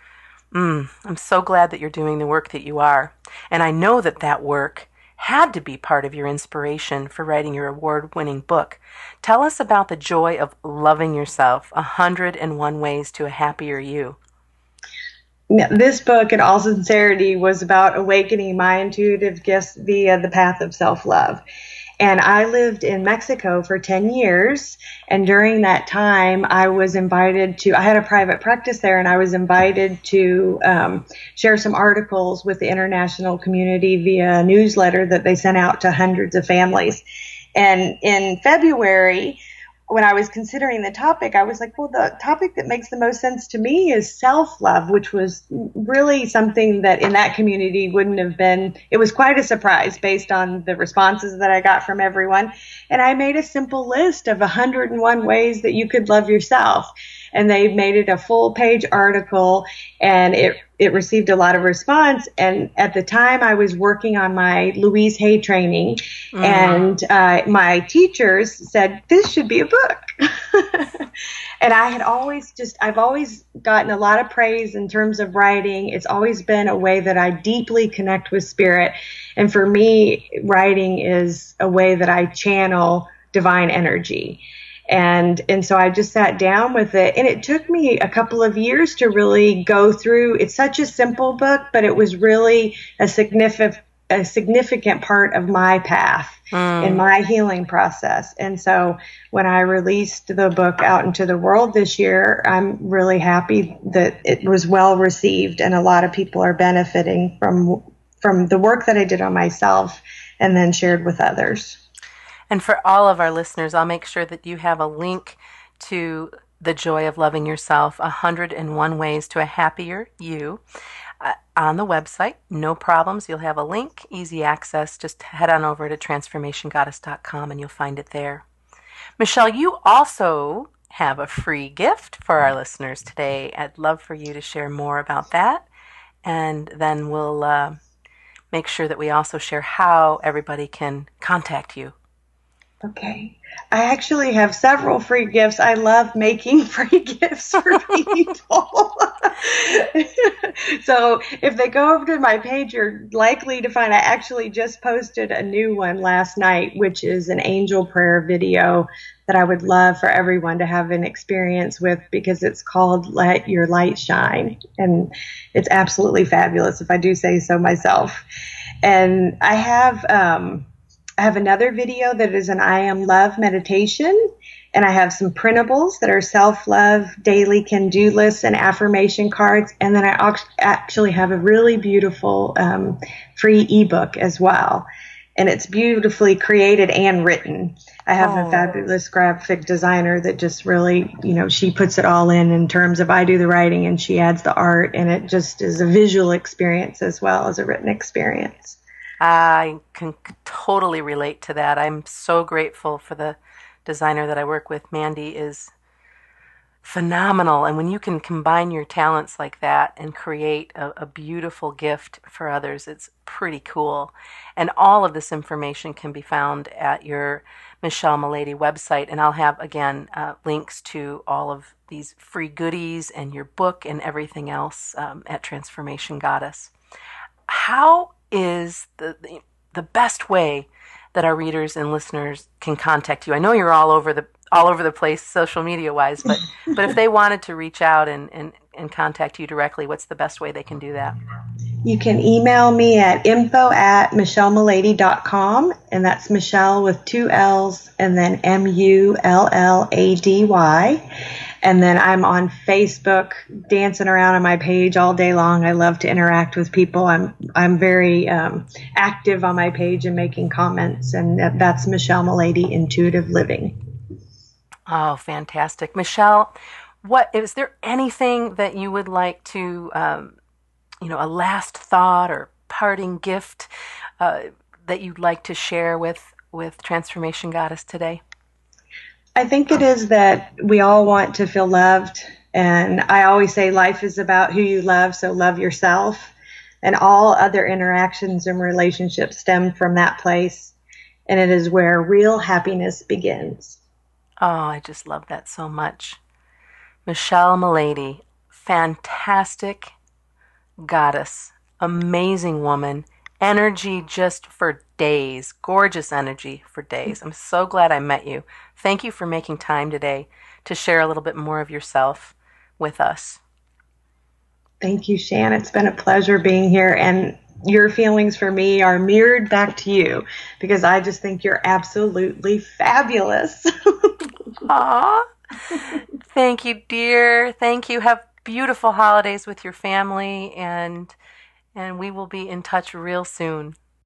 mm, i'm so glad that you're doing the work that you are. And i know that that work had to be part of your inspiration for writing your award winning book. Tell us about the joy of loving yourself 101 Ways to a Happier You. This book, in all sincerity, was about awakening my intuitive gifts via the path of self love. And I lived in Mexico for 10 years. And during that time, I was invited to, I had a private practice there and I was invited to um, share some articles with the international community via a newsletter that they sent out to hundreds of families. And in February, when I was considering the topic, I was like, well, the topic that makes the most sense to me is self love, which was really something that in that community wouldn't have been, it was quite a surprise based on the responses that I got from everyone. And I made a simple list of 101 ways that you could love yourself and they made it a full page article and it it received a lot of response. And at the time, I was working on my Louise Hay training, mm. and uh, my teachers said this should be a book. and I had always just I've always gotten a lot of praise in terms of writing. It's always been a way that I deeply connect with spirit, and for me, writing is a way that I channel divine energy and and so I just sat down with it and it took me a couple of years to really go through it's such a simple book but it was really a significant a significant part of my path mm. in my healing process. And so when I released the book out into the world this year, I'm really happy that it was well received and a lot of people are benefiting from from the work that I did on myself and then shared with others. And for all of our listeners, I'll make sure that you have a link to The Joy of Loving Yourself 101 Ways to a Happier You uh, on the website. No problems. You'll have a link, easy access. Just head on over to transformationgoddess.com and you'll find it there. Michelle, you also have a free gift for our listeners today. I'd love for you to share more about that. And then we'll uh, make sure that we also share how everybody can contact you. Okay. I actually have several free gifts. I love making free gifts for people. so if they go over to my page, you're likely to find I actually just posted a new one last night, which is an angel prayer video that I would love for everyone to have an experience with because it's called Let Your Light Shine. And it's absolutely fabulous if I do say so myself. And I have, um, I have another video that is an I am love meditation. And I have some printables that are self love daily can do lists and affirmation cards. And then I actually have a really beautiful um, free ebook as well. And it's beautifully created and written. I have oh. a fabulous graphic designer that just really, you know, she puts it all in in terms of I do the writing and she adds the art, and it just is a visual experience as well as a written experience. I can totally relate to that. I'm so grateful for the designer that I work with. Mandy is phenomenal. And when you can combine your talents like that and create a, a, beautiful gift for others, it's pretty cool. And all of this information can be found at your Michelle Mullady website. And I'll have, again, uh, links to all of these free goodies and your book and everything else um, at Transformation Goddess. How is the, the, best way that our readers and listeners can contact you? I know you're all over the all over the place social media wise, but but if they wanted to reach out and, and, and contact you directly, what's the best way they can do that? You can email me at info at michellemullady.com, and that's Michelle with two L's and then M U L L A D Y. And then I'm on Facebook dancing around on my page all day long. I love to interact with people. I'm I'm very um, active on my page and making comments, and that's Michelle Mullady Intuitive Living. Oh, fantastic. Michelle, what is there anything that you would like to, um, you know, a last thought or parting gift uh, that you'd like to share with, with Transformation Goddess today? I think it is that we all want to feel loved. And I always say life is about who you love, so love yourself. And all other interactions and relationships stem from that place. And it is where real happiness begins. Oh, I just love that so much. Michelle Mullady, fantastic goddess, amazing woman, energy just for days, gorgeous energy for days. I'm so glad I met you. Thank you for making time today to share a little bit more of yourself with us. Thank you, Shan. It's been a pleasure being here. And your feelings for me are mirrored back to you because I just think you're absolutely fabulous. Aw. Thank you, dear. Thank you. Have beautiful holidays with your family and and we will be in touch real soon.